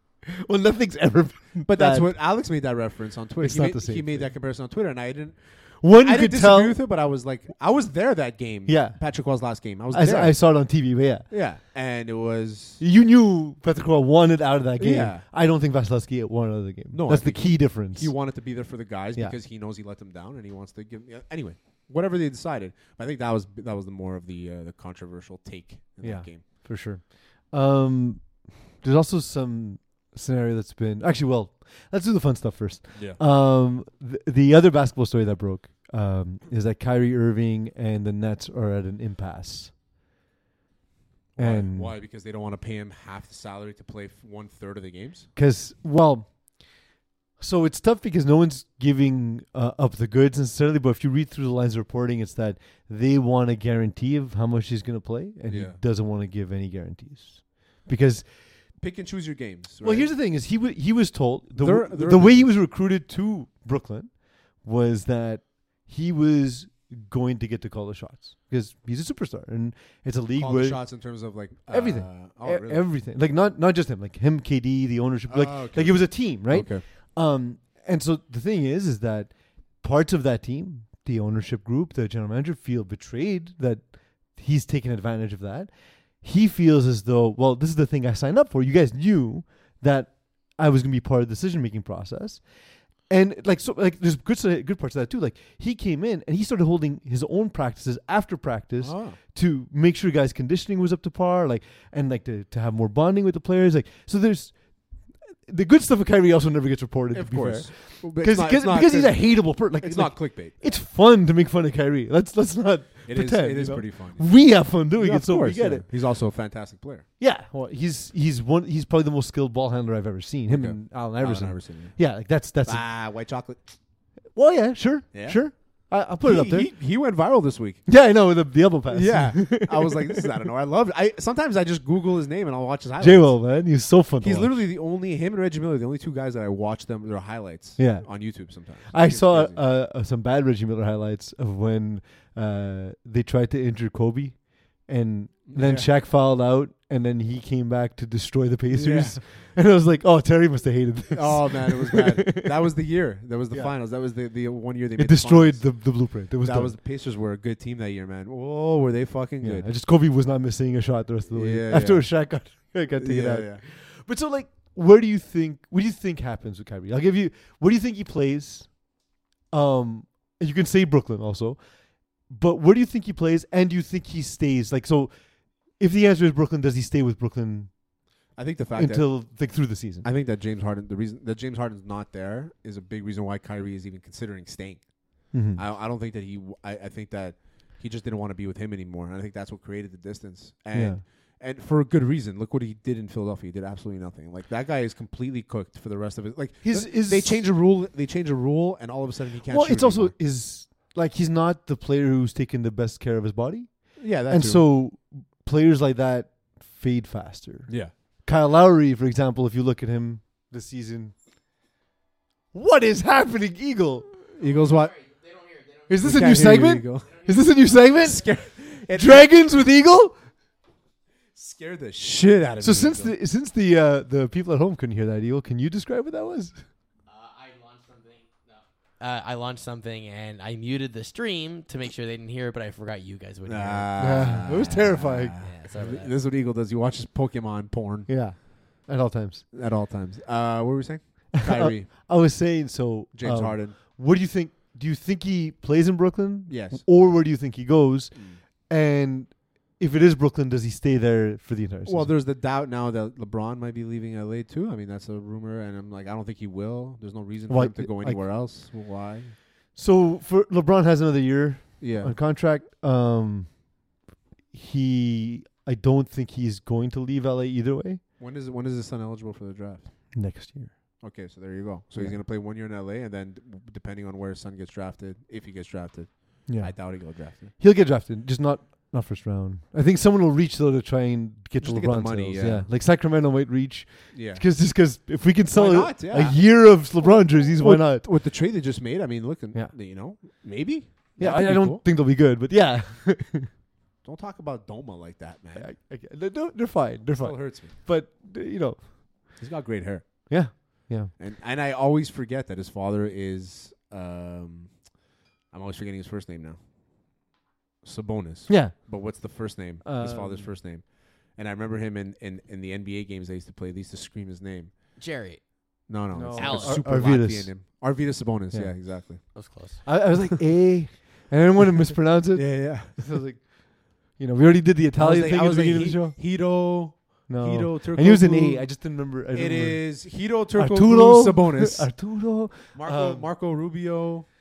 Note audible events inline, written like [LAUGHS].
Yeah, Well, nothing's ever. been [LAUGHS] but that's bad. what Alex made that reference on Twitter. It's he not made, the same he made thing. that comparison on Twitter, and I didn't. one you I didn't could disagree tell. with it, but I was like, I was there that game. Yeah. Patrick Wall's last game. I was I, s- there. I saw it on TV, but yeah, Yeah, and it was you knew Patrick Roy wanted out of that game. Yeah. I don't think Vasilevsky won out of the game. No, I that's the think key difference. he wanted to be there for the guys Yeah. because he knows he let them down and he wants to give. yeah, Anyway, whatever they decided, I think that was that was the more of the uh, the controversial take in Yeah. that game. for sure. Um, there's also some scenario that's been actually well. Let's do the fun stuff first. Yeah, Um, th- the other basketball story that broke um, is that Kyrie Irving and the Nets are at an impasse. why? and- why? Because they don't want to pay him half the salary to play f- one third of the games. Because well, so it's tough because no one's giving uh, up the goods necessarily. But if you read through the lines of reporting, it's that they want a guarantee of how much he's going to play, and he Yeah. doesn't want to give any guarantees because Pick and choose your games. Well, right? here's the thing: is he wa he was told the They're- w- they're- the way he was recruited to Brooklyn was that he was going to get to call the shots because he's a superstar and it's a league All the where shots in terms of like uh, Everything. Oh, e- really? everything like not not just him like him KD the ownership like Ah, okay. like it was a team right Okay. um and so the thing is is that parts of that team the ownership group the general manager feel betrayed that he's taken advantage of that he feels as though, well, this is the thing I signed up for. You guys knew that I was going to be part of the decision making process. And like so, like there's good side- good parts of that too. Like he came in and he started holding his own practices after practice Ah. to make sure guys' conditioning was up to par, like and like to, to have more bonding with the players. Like so, there's the good stuff of Kyrie also never gets reported. [LAUGHS] Of to be fair. course, Well, but because it's not- because it's not- because he's a hateable person. Like It's like, not clickbait. It's fun to make fun of Kyrie. Let's let's not It is. pretend. It you is know? pretty funny. We have fun doing Yeah, it, of so we course, get yeah. it. He's also a fantastic player. Yeah, well, he's he's one. He's probably the most skilled ball handler I've ever seen. Him Okay. and Allen Iverson. Allen Iverson, yeah. Yeah, like that's that's. a- Uh, Ah, white chocolate. well, yeah, sure, Yeah. sure. I, I'll put it up there. He, he went viral this week. yeah, I know the the elbow pass. [LAUGHS] I was like, this is I don't know. I love. I sometimes I just Google his name and I'll watch his highlights. J Will, man, he's so fun. to He's watch. literally the only him and Reggie Miller, are the only two guys that I watch them their highlights. Yeah. on YouTube sometimes. I It's saw crazy. uh, uh, some bad Reggie Miller highlights of when uh, they tried to injure Kobe, and then Yeah. Shaq fouled out, and then he came back to destroy the Pacers. [LAUGHS] And I was like, oh, Terry must have hated this. [LAUGHS] Oh man, it was bad. that was the year. That was the Yeah. finals. That was the, the one year they it made destroyed The the, the blueprint. It was finals. that done. was the Pacers were a good team that year, man. Whoa, were they fucking Yeah, good? just Kobe was not missing a shot the rest of the way Yeah, after yeah. Shaq [LAUGHS] got got taken yeah, out. yeah. But so like where do you think what do you think happens with Kyrie? I'll give you what do you think he plays? Um you can say Brooklyn also. But where do you think he plays and do you think he stays? Like so if the answer is Brooklyn, does he stay with Brooklyn I think the fact that until like through the season? I think that James Harden, the reason that James Harden's not there, is a big reason why Kyrie is even considering staying. Mhm. I, I don't think that he. w- I, I think that he just didn't want to be with him anymore, and I think that's what created the distance. And and for a good reason. Look what he did in Philadelphia. He did absolutely nothing. Like that guy is completely cooked for the rest of his. Like His- th- his- they change a rule. They change a rule, and all of a sudden he can't. well, shoot it's also anymore. is like he's not the player who's taken the best care of his body, yeah, that and too. so players like that fade faster. yeah. Kyle Lowry, for example, if you look at him this season, what is happening, Eagle? Eagles what? Is this We a new can't hear you, segment? Eagle. Is this a new segment? Scared, [LAUGHS] it Dragons with Eagle. scared the shit out of So me. since Eagle. the since the uh, the people at home couldn't hear that Eagle, can you describe what that was? Uh, I launched something. No. Uh, I launched something and I muted the stream to make sure they didn't hear it, but I forgot you guys would hear it. Yeah, it was terrifying. Yeah, sorry about that. This is what Eagle does. He watches Pokemon porn Yeah, at all times. at all times. Uh, what were we saying? [LAUGHS] Kyrie, [LAUGHS] I was saying so. James um, Harden. What do you think? Do you think he plays in Brooklyn? Yes. Or where do you think he goes? And if it is Brooklyn, does he stay there for the entire season? Well, there's the doubt now that LeBron might be leaving LA too. I mean, that's a rumor, and I'm like, I don't think he will. There's no reason Why- for him to go like- anywhere else. Why? so for LeBron has another year Yeah. on contract. Um, he, I don't think he's going to leave LA either way When is when is his son eligible for the draft? next year. Okay, so there you go. So he's Yeah. gonna play one year in LA, and then d- depending on where his son gets drafted, if he gets drafted, Yeah, I doubt he will drafted. he'll get drafted, just not not first round. I think someone will reach though to try and get Just the to LeBron get the money, sales. yeah. like Sacramento might reach Yeah. because just because if we can sell not? a Yeah. year of LeBron jerseys, why not? With the trade they just made, I mean, look, Yeah. yeah. you know, maybe. Yeah, That'd I, I be don't cool. think they'll be good, but [LAUGHS] yeah, Don't talk about Doma like that, man. I, I, they're, they're fine. They're Still fine. hurts me. But uh, you know, He's got great hair. yeah, yeah. And and I always forget that his father is um I'm always forgetting his first name now. Sabonis. Yeah. But what's the first name? his father's Um, first name. And I remember him in, in, in the NBA games they used to play, they used to scream his name. Jerry. No, no, it's No. like a Ar- super Arvydas. Latvian name. Arvidas Sabonis, Yeah. yeah. exactly. That was close. I, I was [LAUGHS] like, eh. I didn't want to mispronounce [LAUGHS] it. yeah. So I was like, you know, we already did the Italian thing at the beginning of the show. Hito, No. Hito, Turco. and he was an A. I just didn't remember. I it didn't remember. is Hito, Turco, Arturo [LAUGHS] Sabonis, Arturo. Marco, um, Marco Rubio,